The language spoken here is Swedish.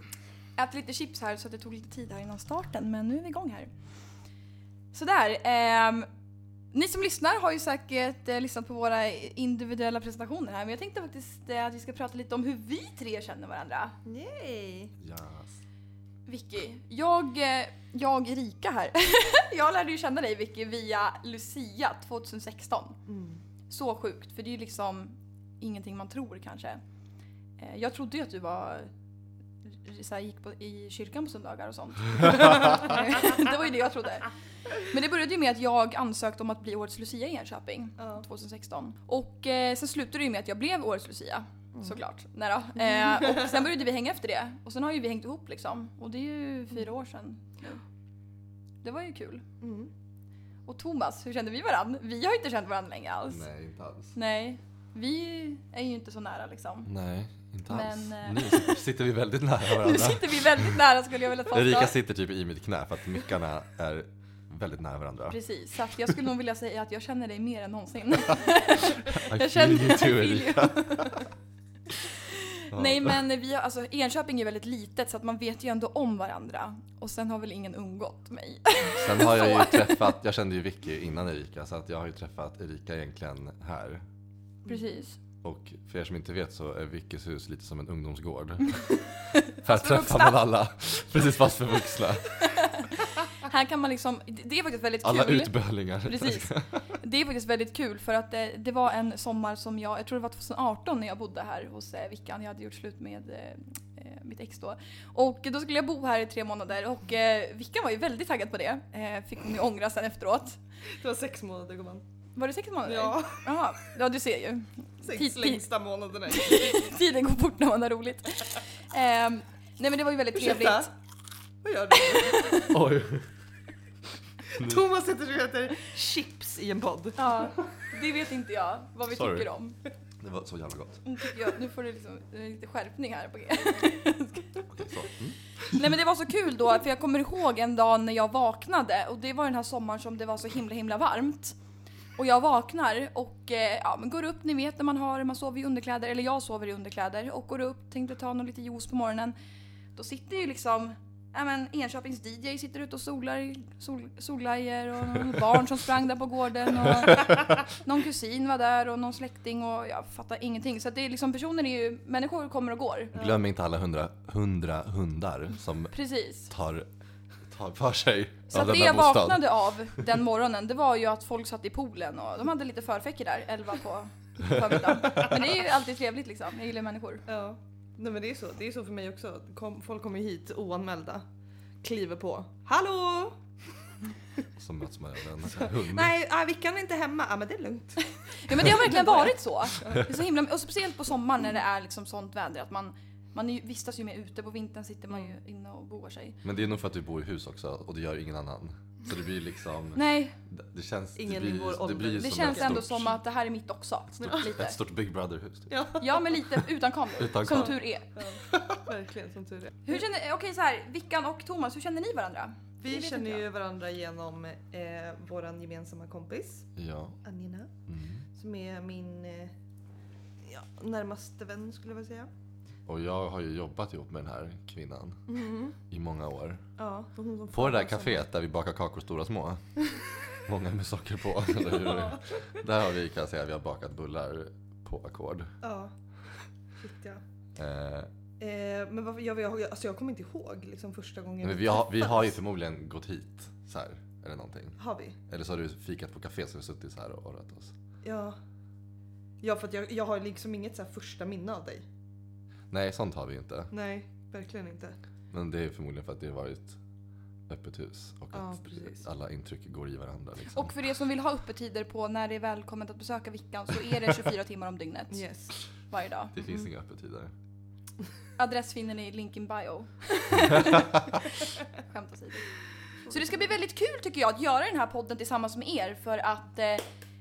äter lite chips här så att det tog lite tid här innan starten men nu är vi igång här. Sådär. ehm, ni som lyssnar har ju säkert eh, lyssnat på våra individuella presentationer här men jag tänkte faktiskt eh, att vi ska prata lite om hur vi tre känner varandra. Yay! Yes. Vicky, jag, eh, jag är Rika här. jag lärde ju känna dig Vicky via Lucia 2016. Mm. Så sjukt, för det är ju liksom ingenting man tror kanske. Eh, Jag trodde ju att du var eh, så här, gick på, i kyrkan på söndagar och sånt. det var ju det jag trodde. Men det började ju med att jag ansökte om att bli årets Lucia i Enköping Ja. 2016. Och eh, sen slutade det ju med att jag blev årets Lucia. Såklart. Nej då. Eh, och sen började vi hänga efter det. Och sen har ju vi hängt ihop liksom. Och det är ju fyra år sedan nu. Det var ju kul. Mm. Och Thomas, hur kände vi varandra? Vi har ju inte känt varandra länge alls. Nej, inte alls. Nej, vi är ju inte så nära liksom. Nej, inte alls. Men, eh, Nu sitter vi väldigt nära Nu varandra. sitter vi väldigt nära skulle jag vilja Erika påstå. sitter typ i mitt knä för att mickarna är väldigt nära varandra. Precis, så att jag skulle nog vilja säga att jag känner dig mer än någonsin. I Jag feel känner you I too, feel Erika. you. Nej men vi har, alltså, Enköping är väldigt litet så att man vet ju ändå om varandra. Och sen har väl ingen undgått mig. Sen har jag ju träffat, jag kände ju Vicky innan Erika så att jag har ju träffat Erika egentligen här. Precis. Och för er som inte vet så är Vickys hus lite som en ungdomsgård. här för vuxna. träffar man alla, precis fast för vuxna. Här kan man liksom, det det är faktiskt väldigt Alla kul. utbölingar. Precis. Det är faktiskt väldigt kul för att eh, det, det var en sommar som jag, jag tror det var 2018 när jag bodde här hos eh, Vickan. Jag hade gjort slut med eh, eh, mitt ex då. Och då skulle jag bo här i tre månader och eh, Vickan var ju väldigt taggad på det. Eh, fick hon ju ångra sen efteråt. Det var sex månader gumman. Var det sex månader? Ja, Jaha, ja du ser ju. Tid- sex tid- längsta månaderna. Tiden går fort när man har roligt. Ehm, nej men det var ju väldigt Ursäkta? trevligt. Vad gör du? Oj. Thomas sätter sig och äter chips i en podd. Ja, det vet inte jag vad vi Sorry. tycker om. Det var så jävla gott. Nu tycker jag, nu får du liksom, eh, lite skärpning här på G. Okej, så. Mm. Nej men det var så kul då för jag kommer ihåg en dag när jag vaknade och det var den här sommaren som det var så himla himla varmt. Och jag vaknar och eh, ja, men går upp, ni vet när man har, man sover i underkläder, eller jag sover i underkläder och går upp, tänkte ta någon lite juice på morgonen. Då sitter ju liksom ja, men Enköpings DJ sitter ute och solar, sol, solglajjor och någon barn som sprang där på gården och någon kusin var där och någon släkting och jag fattar ingenting. Så att det är liksom personer är ju, människor kommer och går. Glöm inte alla hundra, hundra hundar som Precis. tar, tar för sig Så av att det denna jag bostad. vaknade av den morgonen, det var ju att folk satt i poolen och de hade lite förfäcker där, elva på förmiddagen. Men det är ju alltid trevligt liksom, jag gillar människor. Ja. Nej men det är så, det är så för mig också. Kom, folk kommer ju hit oanmälda. Kliver på. Hallå! Så möts man av en hund. Nej, ah, Vickan är inte hemma. Ja ah, men det är lugnt. Ja men det har verkligen varit så. Det är så himla, och speciellt på sommaren när det är liksom sånt väder att man, man är ju, vistas ju mer ute, på vintern sitter man ju inne och boar sig. Men det är nog för att du bor i hus också och det gör ingen annan. Så det blir liksom, Nej, det känns, Ingen det i blir, vår det ålder. blir ju det som känns ett ändå stort, som att det här är mitt också. Lite. ett stort Big Brother-hus. typ. Ja, Ja men lite, utan kameror. Utan som kameror. tur är. verkligen som tur är. Hur känner, okej så här, Vickan och Thomas, hur känner ni varandra? Det Vi vet känner inte ju varandra genom eh, våran gemensamma kompis Ja. Anina. Mm. Som är min eh, ja, närmaste vän skulle jag vilja säga. Och jag har ju jobbat ihop med den här kvinnan Mm. i många år. Ja, hon som På det där föreläser. kaféet där vi bakar kakor stora och små. Många med socker på. eller hur? Där har vi, kan jag säga, vi har bakat bullar på ackord. Ja. Shit, ja. Eh, Eh, men varför, jag, jag, alltså jag kommer inte ihåg liksom första gången men vi, har, vi har ju träffades. förmodligen gått hit så här, eller någonting. Har vi? Eller så har du fikat på café så har vi suttit så här och orrat oss. Ja. Ja för att jag, jag har liksom inget så här första minne av dig. Nej, sånt har vi ju inte. Nej, verkligen inte. Men det är förmodligen för att det har varit öppet hus och Ja, att precis. alla intryck går i varandra. Liksom. Och för er som vill ha öppettider på när det är välkommet att besöka Vickan så är det 24 timmar om dygnet Yes. varje dag. det finns inga öppettider. Adress finner ni i link in bio. Skämt åsido. Så det ska bli väldigt kul tycker jag att göra den här podden tillsammans med er för att eh,